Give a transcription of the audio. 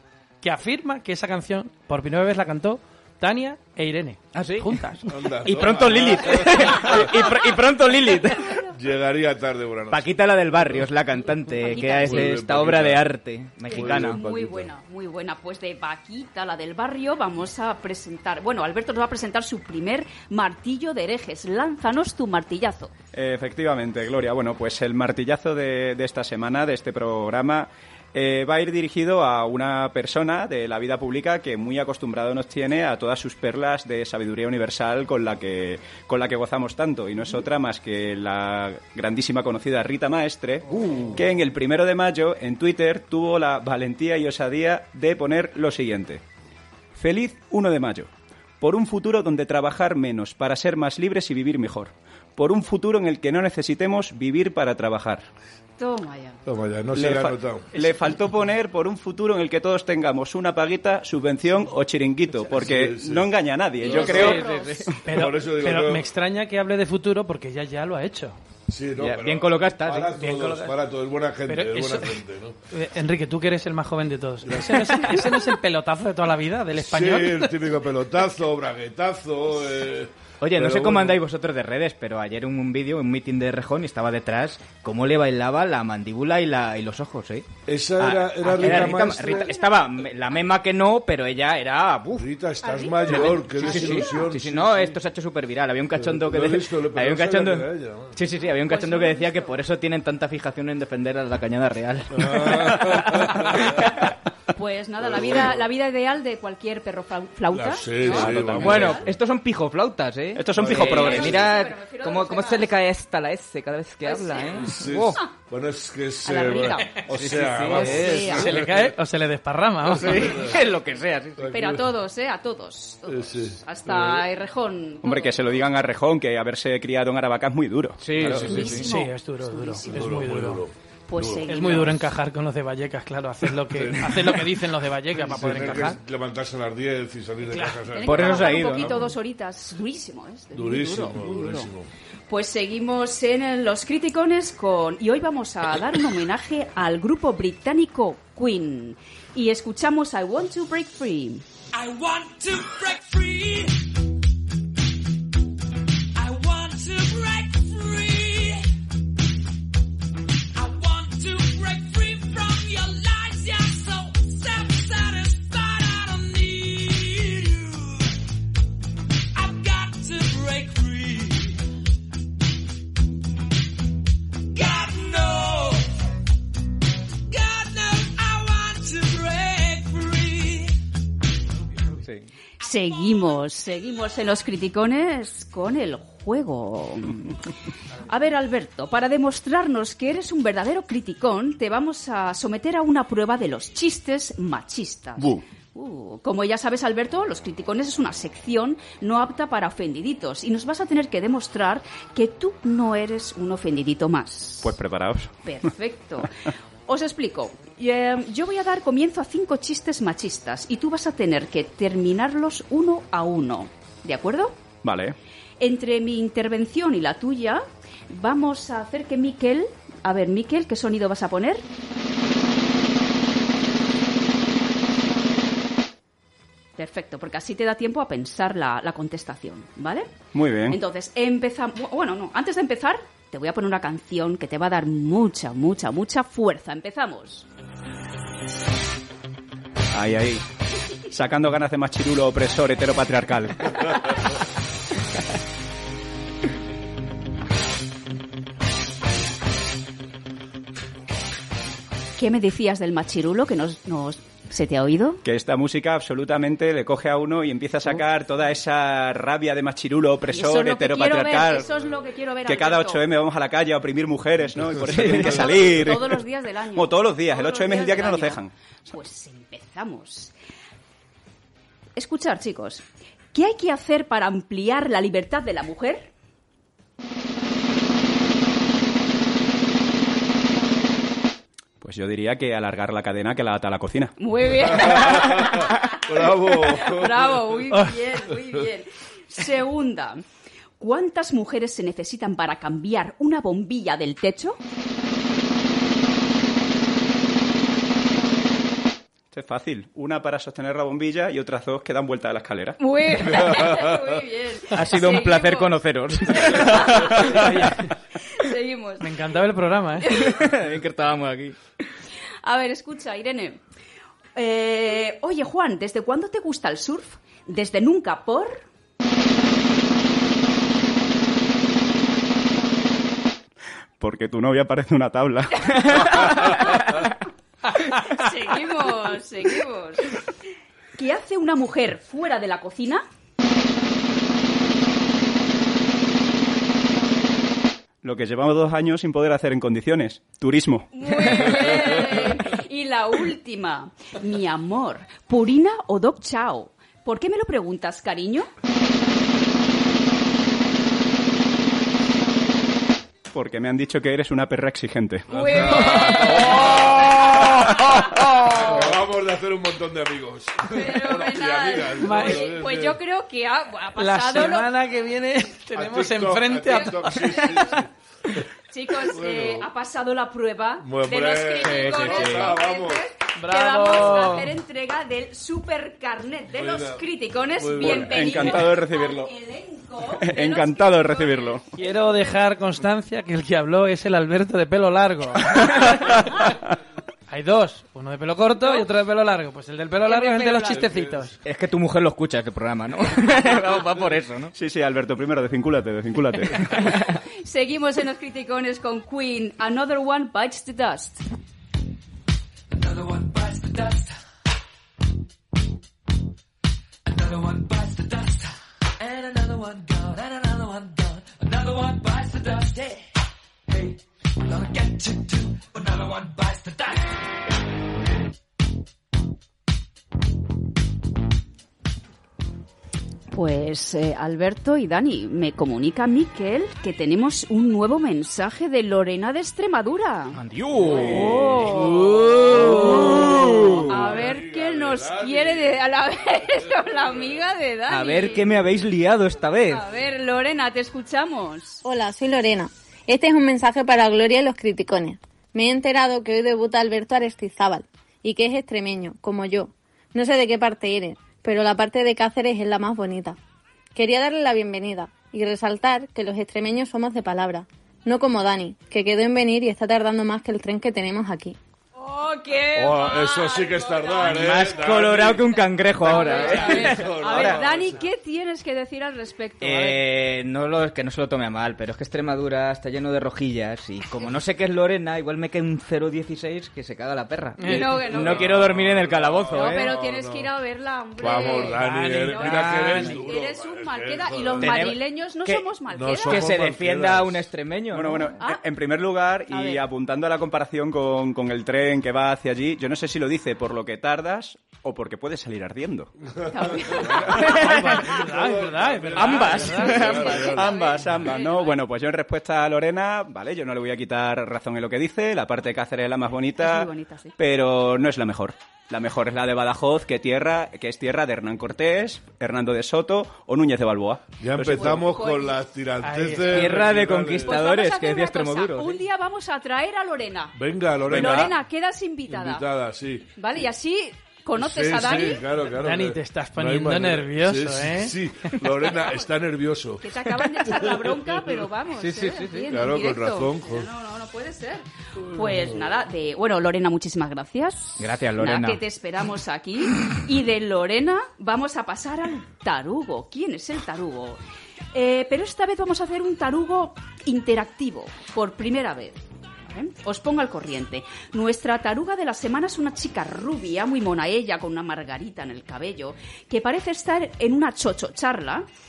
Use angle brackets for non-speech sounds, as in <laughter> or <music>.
que afirma que esa canción por primera vez la cantó Tania e Irene. <laughs> ¿Ah, sí? Juntas. Anda, Y toma. <laughs> pronto Lilith. y, pr- y pronto Lilith. Llegaría tarde buena noche. Paquita la del barrio es la cantante Paquita. que es Muy bien, esta Paquita. obra de arte Muy mexicana. bien. Muy Paquita. buena, muy buena. Pues de Paquita, la del barrio, vamos a presentar. Bueno, Alberto nos va a presentar su primer martillo de herejes. Lánzanos tu martillazo. Efectivamente, Gloria. Bueno, pues el martillazo de, de esta semana, de este programa, eh, va a ir dirigido a una persona de la vida pública que muy acostumbrado nos tiene a todas sus perlas de sabiduría universal con la que, con la que gozamos tanto. Y no es otra más que la grandísima conocida Rita Maestre, que en el primero de mayo en Twitter tuvo la valentía y osadía de poner lo siguiente. Feliz 1 de mayo. Por un futuro donde trabajar menos para ser más libres y vivir mejor. Por un futuro en el que no necesitemos vivir para trabajar. Toma ya. Toma ya, no se le ha fa- notado. le faltó poner por un futuro en el que todos tengamos una paguita, subvención o chiringuito, porque Sí, sí. no engaña a nadie. Yo Sí, creo. sí, sí. Pero, Por eso digo, pero no. me extraña que hable de futuro porque ya ya lo ha hecho. Sí, no, Ya, pero bien colocada está, Para sí, todos, bien colocada. para todos, buena gente, Pero buena eso- gente, ¿no? Eh, Enrique, tú que eres el más joven de todos. ¿Ese no es, ese no es el pelotazo de toda la vida del español? Sí, el típico pelotazo, braguetazo. eh, Oye, no pero sé cómo bueno. andáis vosotros de redes, pero ayer un, un vídeo, un mitin de Rejón, y estaba detrás cómo le bailaba la mandíbula y, la, y los ojos, ¿eh? Esa era, Ah, era ah, Rita, Ma- Maestre. Rita- Estaba me- la mema que no, pero ella era... ¡buf! Rita, estás mayor, qué Sí, sí, sí. desilusión. Sí, sí, no, esto se ha hecho súper viral. Había un cachondo que... Lo he de- visto, lo- pero había un no sabía cachondo... que era ella, ¿no? Sí, sí, sí, había un cachondo que Ah. <laughs> decía que por eso tienen tanta fijación en defender a la cañada real. Pues nada, la vida, la vida ideal de cualquier perro flau- flauta. La- sí, ¿no? sí, Totalmente. vamos. Bueno, estos son pijoflautas, ¿eh? Estos son Eh, pijoprogres. Sí, pero me Mira refiero a cómo, los cómo demás. se le cae hasta la S cada vez que Pues habla, sí. ¿eh? Sí, Oh. sí. Bueno, es que es. A la eh, briga. bueno, o Sí, sí, sea, sí, vamos, sí, Se le cae o se le desparrama. vamos. <laughs> Sí, lo que sea. sí, sí. Pero a todos, ¿eh? A todos. todos. Sí, sí. Hasta Errejón. Hombre, que todos. se lo digan a Rejón, que haberse criado en Aravaca es muy duro. Sí, sí, sí, sí. Sí, es duro, es duro. Es muy duro. Pues Es seguimos. muy duro encajar con los de Vallecas, claro. Hacer lo que, hacer lo que dicen los de Vallecas para poder Tener que encajar. levantarse a las 10 y salir de casa. o sea, Tiene que Por eso se ha trabajar ido, Un poquito, ¿no? dos horitas. Durísimo, ¿eh? Es muy Durísimo, duro, muy duro. durísimo. Pues seguimos en Los Criticones con... Y hoy vamos a dar un homenaje al grupo británico Queen. Y escuchamos I Want to Break Free. I want to break free. I want to break free. I want to break free from your lies. You're so self-satisfied. I don't need you. I've got to break free. God knows. God knows I want to break free. Seguimos, seguimos en Los Criticones con el juego. A ver, Alberto, para demostrarnos que eres un verdadero criticón, te vamos a someter a una prueba de los chistes machistas. Bu. Uh, como ya sabes, Alberto, Los Criticones es una sección no apta para ofendiditos y nos vas a tener que demostrar que tú no eres un ofendidito más. Pues preparaos. Perfecto. Os explico. Y, eh, yo voy a dar comienzo a cinco chistes machistas y tú vas a tener que terminarlos uno a uno. ¿De acuerdo? Vale. Entre mi intervención y la tuya, vamos a hacer que Miquel. A ver, Miquel, ¿qué sonido vas a poner? Perfecto, porque así te da tiempo a pensar la, la contestación, ¿vale? Muy bien. Entonces, empezamos. Bueno, no, antes de empezar, te voy a poner una canción que te va a dar mucha, mucha, mucha fuerza. Empezamos. Ahí, ahí. Sacando ganas de más chirulo opresor heteropatriarcal. ¿Qué me decías del machirulo que nos, nos- se te ha oído? Que esta música absolutamente le coge a uno y empieza a sacar toda esa rabia de Eso machirulo es lo que opresor quiero ver, heteropatriarcal. eso es lo que quiero ver. que cada Alberto. 8M vamos a la calle a oprimir mujeres, ¿no? Y por eso tienen que Todos- salir. Todos los días del año. Como todos los días. Todos los el 8M es el día que días no nos del dejan. año. Pues empezamos. Escuchar, chicos. ¿Qué hay que hacer para ampliar la libertad de la mujer? Pues yo diría que alargar la cadena que la ata a la cocina. Muy <laughs> bien. Bravo. Bravo, muy bien, muy bien. Segunda. ¿Cuántas mujeres se necesitan para cambiar una bombilla del techo? Esto es fácil. Una para sostener la bombilla y otras dos que dan vuelta a la escalera. Muy <laughs> bien. Muy bien. Ha sido un placer Seguimos, <laughs> conoceros. Seguimos. Me encantaba el programa, ¿eh? Bien que estábamos aquí. A ver, escucha, Irene. Eh, oye, Juan, ¿desde cuándo te gusta el surf? Desde nunca, por. Porque tu novia parece una <laughs> tabla. Seguimos, seguimos. ¿Qué hace una mujer fuera de la cocina? Lo que llevamos dos años sin poder hacer en condiciones. Turismo. Muy bien. Y la última. Mi amor, ¿Purina o Doc Chao? ¿Por qué me lo preguntas, cariño? Porque me han dicho que eres una perra exigente. Muy bien. Acabamos de hacer un montón de amigos. <laughs> Y amigas, ¿no? Fenomenal. Oye, Bien, pues bien. yo creo que ha, ha La pasado lo semana que viene <laughs> tenemos TikTok, enfrente a... TikTok, sí, sí, sí. Chicos, eh, ha pasado la prueba Bueno, de los hombre. criticones Sí, sí, sí. Vamos. Vamos. que Bravo. vamos a hacer entrega del super carnet de Muy los bien. criticones. Muy bien. Bienvenido. Encantado de recibirlo. Encantado de recibirlo. Quiero dejar constancia que el que habló es el Alberto de pelo <laughs> largo. Hay dos, uno de pelo corto y otro de pelo largo. Pues el del pelo El de largo es el de pelo los largo. chistecitos. Es que tu mujer lo escucha este programa, ¿no? <laughs> va, va por eso, ¿no? Sí, sí, Alberto, primero, desvincúlate, desvincúlate. <laughs> Seguimos en los criticones con Queen. Another one bites the dust. Another one bites the dust. one gone, and another one gone. Another one bites the dust. Hey, hey, I'm gonna get you too. Another one bites the dust. Pues eh, Alberto y Dani, me comunica Miquel que tenemos un nuevo mensaje de Lorena de Extremadura. Oh. A ver qué nos quiere de, a la vez con la amiga de Dani. A ver qué me habéis liado esta vez. A ver, Lorena, te escuchamos. Hola, soy Lorena. Este es un mensaje para Gloria y los criticones. Me he enterado que hoy debuta Alberto Arestizábal y que es extremeño, como yo. No sé de qué parte eres, pero la parte de Cáceres es la más bonita. Quería darle la bienvenida y resaltar que los extremeños somos de palabra, no como Dani, que quedó en venir y está tardando más que el tren que tenemos aquí. Oh, <laughs> qué Oh, eso sí que es tardar, ¿eh? Más Dani. colorado que un cangrejo ahora. ¿eh? A ver, a ver, Ahora. Dani, ¿qué tienes que decir al respecto? A ver. Eh, no lo, que no se lo tome a mal, pero es que Extremadura está lleno de rojillas y como no sé qué es Lorena, igual me cae un 016 que se caga la perra. Que <laughs> no, que no, que no. quiero dormir en el calabozo, No, ¿eh? pero no, tienes no. que ir a verla, hombre. Vamos, Dani, Dani, eh, No, mira que eres Dani, duro. eres un es malqueda que, y los joder. Tenemos- madrileños no que- somos malquedas. <laughs> somos- Que se Somos defienda malquedas. a un extremeño. Bueno, ¿no? bueno, Ah. en primer lugar, A y ver. apuntando a la comparación con, con el tren que va hacia allí, yo no sé si lo dice por lo que tardas o porque puedes salir ardiendo. Pues Es verdad, es verdad, es verdad. Ambas. ambas, ambas, ¿no? Bueno, pues yo en respuesta a Lorena, vale, yo no le voy a quitar razón en lo que dice, la parte de Cáceres es la más bonita, Es muy bonita, sí. pero no es la mejor. La mejor es la de Badajoz, que, tierra, que es tierra de Hernán Cortés, Hernando de Soto o Núñez de Balboa. <laughs> Ya Pues, Los- empezamos con las tiranteces. Tierra de regionales. conquista. Pues vamos a Dores, hacer que decía una cosa. Extremoduro, Un sí. día vamos a traer a Lorena. Venga, ¿eh? Lorena. Pues Lorena, quedas invitada. Invitada, sí. Vale, y así conoces Sí, a Dani. sí, claro, claro. Dani, te estás No hay poniendo manera. nervioso, Sí, sí, ¿eh? Sí, Lorena <laughs> está nervioso. Que te acaban de echar la bronca, pero vamos. Sí, sí, ¿eh? sí, sí. Aquí en Claro, con directo. razón, No, joder. No, no, no puede ser. Pues nada, de bueno, Lorena, muchísimas gracias. Gracias, Lorena. Nada, que te esperamos aquí. Y de Lorena vamos a pasar al tarugo. ¿Quién es el tarugo? Eh, pero esta vez vamos a hacer un tarugo interactivo, por primera vez. ¿vale? Os pongo al corriente. Nuestra taruga de la semana es una chica rubia, muy mona ella, con una margarita en el cabello, que parece estar en una chocho charla